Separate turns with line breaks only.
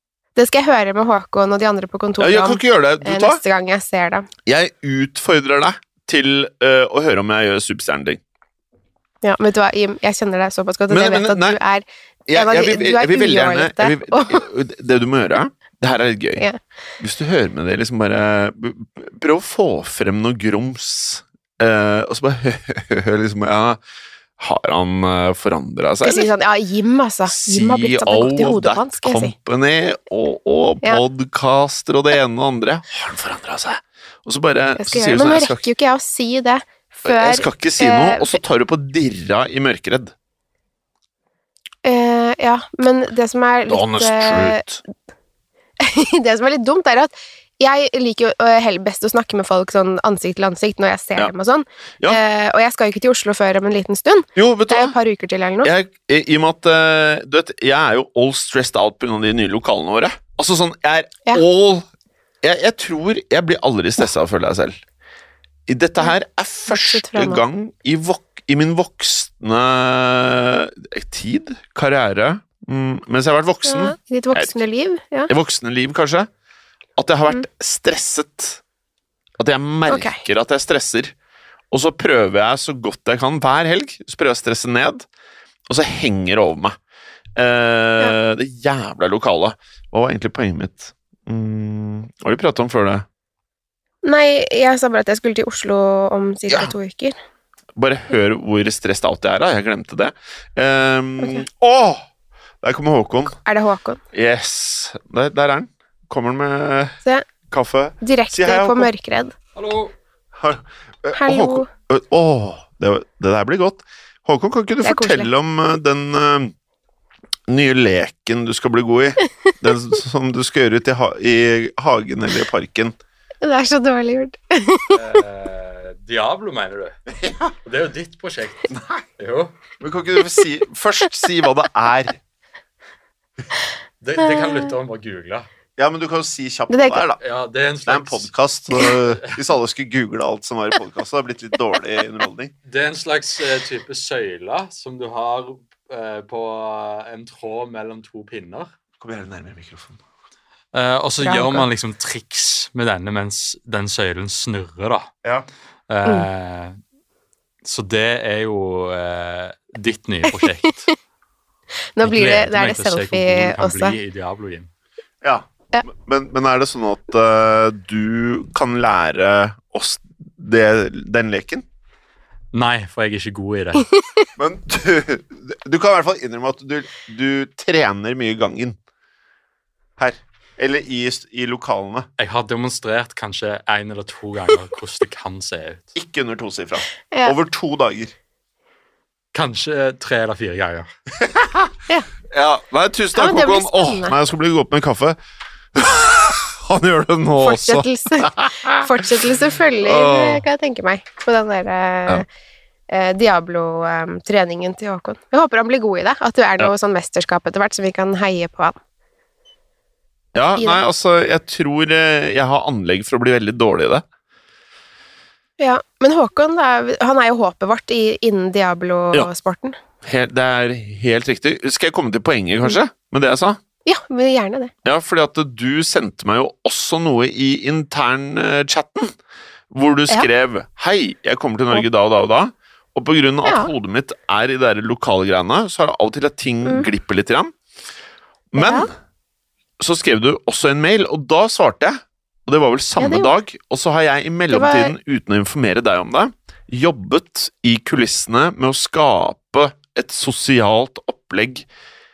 Det skal jeg høre med Håkon og de andre på
Ja,
kontoret
jeg
om
kan ikke gjøre det.
eh,
Du tar.
neste gang jeg ser dem.
Jeg utfordrer deg til eh, å høre om jeg gjør superstjerneting.
Ja, men vet du hva, Jim, jeg kjenner deg såpass godt at
Men-
jeg vet
men-
at
nei.
du er
Jeg,
Ja, da,
jeg,
du-
vil-
du er
jeg vil veldig gjerne
uålete.
jeg vil, Det du må gjøre Det her er litt gøy.
Ja.
Hvis du hører med det, liksom bare b- Prøv å få frem noe grums, eh, og så bare hør liksom Ja, har han uh, forandra seg,
Skal jeg si sånn Ja, Jim, altså. Jim har blitt tatt
all
godt i
of
hodet på
that
han, skal jeg si.
company og, og
Ja.
podcaster og det ene og det andre. Har han forandra seg? Og så bare så
Jeg skal
sier du
gjøre det.
sånn
Men nå
jeg skal,
rekker jo ikke jeg å si det
ikke-
før
jeg skal ikke si noe,
eh,
og så tar du på dirra i mørkeredd.
eh, Ja, men det som er
The honest
litt eh,
truth.
Det som er litt dumt, er at jeg liker jo eh, heller best å snakke med folk sånn ansikt til ansikt når jeg ser
Ja.
dem og sånn.
Ja.
Eh, og jeg skal jo ikke til Oslo før om en liten stund.
Jo, vet du
Det er jo
hva?
et par uker til eller noe.
Jeg, i, I og med at eh, du vet, jeg er jo all stressed out pga. de nye lokalene våre. Altså sånn, jeg er
Ja.
all jeg, jeg tror jeg blir aldri stressa av å føle deg selv. I- Dette her er
Bortsett
første
fra nå.
gang i, vok i min voksne tid, karriere mm, Mens jeg har vært voksen,
Ja, I ditt voksne liv. Ja.
i voksne liv kanskje, at jeg har vært
Mm.
stresset. At jeg merker at jeg stresser. Og så prøver jeg så godt jeg kan hver helg, så prøver jeg å stresse ned, og så henger det over meg. Eh, Det jævla lokalet. Hva var egentlig poenget mitt? Mm, hva har vi pratet om før det?
Nei, jeg sa bare at jeg skulle til Oslo om ca.
Ja.
to uker.
Bare hør hvor stresset out jeg er av. Jeg glemte det. Um, Å! Der kommer Håkon.
Er det Håkon?
Yes. Der, der er han. Kommer han med
Se,
kaffe? Si
direkte
hei,
på
Håkon.
Mørkeredd.
Hallo.
Har- eh,
Hallo.
Håkon- eh, Åh, det, var- det der blir godt. Håkon, kan ikke du
Det er
fortelle
koselig.
om eh, den eh, nye leken du skal bli god i? Den s- som du skal gjøre ute i, ha i hagen eller i parken.
Det er så dårlig gjort.
Eh, Diablo, mener du? Det er jo ditt prosjekt. Nei. Jo.
Men kan ikke du si, først si hva det er?
Det, det kan lytteren bare google.
Ja, men du kan jo si kjapt hva
Det
det
er
er, da.
Ja, det er en
Det er en
slags,
podkast. Hvis alle skulle google alt som var i podkasten, hadde det blitt litt dårlig underholdning.
det er en slags eh, type søyle som du har eh, på en tråd mellom to pinner.
Kom gjerne nærmere mikrofonen.
Eh, og så
Bra,
gjør
Håkon.
man liksom triks med denne mens den søylen snurrer, da.
Ja.
Eh, Så det er jo eh, ditt nye prosjekt.
Nå
Jeg
blir det,
gleder
det er
meg
det
til å se hvor god
selfie
du kan
også.
bli i Diablo igjen.
Ja.
Ja.
Men, men er det sånn at eh, du kan lære oss det, den leken?
Nei, for jeg er ikke god i det.
Men du, du kan i hvert fall innrømme at du, du trener mye i gangen her. Eller i, st- i lokalene.
Jeg har demonstrert kanskje én eller to ganger hvordan det kan se ut.
Ikke under tosifra.
Ja.
Over to dager.
Kanskje tre eller fire ganger.
Ja, nei, tusen
Ja,
takk,
men det blir
Håkon. Åh,
spennende.
nei, jeg skal bli godt med kaffe. Han gjør det nå også.
Fortsettelse. Fortsettelse følger, eh,
Åh.
kan jeg tenke meg, på den der
Ja.
eh, Diablo-treningen til Håkon. Jeg håper han blir god i det, at du er noe sånn mesterskap etter hvert, så vi kan heie på han.
Ja,
i det.
nei, altså, jeg tror eh, jeg har anlegg for å bli veldig dårlig i det.
Ja, Men Håkon da, han er jo håpet vårt i, innen Diablo-sporten.
Helt, det er helt riktig. Skal jeg komme til poenget,
Mm.
kanskje? Med det jeg sa?
Ja, men gjerne det.
Ja, fordi at du sendte meg jo også noe i internchatten, hvor du
Ja.
skrev Hei, jeg kommer til Norge da og da og da. Og på grunn av
Ja.
at hodet mitt er i de der lokalgreiene, så er det av og til at ting glipper litt. Grann. Men
Mm. Ja.
så skrev du også en mail, og da svarte jeg. Og det var vel samme
det
dag. Og så har jeg i mellomtiden, uten å informere deg om det, jobbet i kulissene med å skape et sosialt opplegg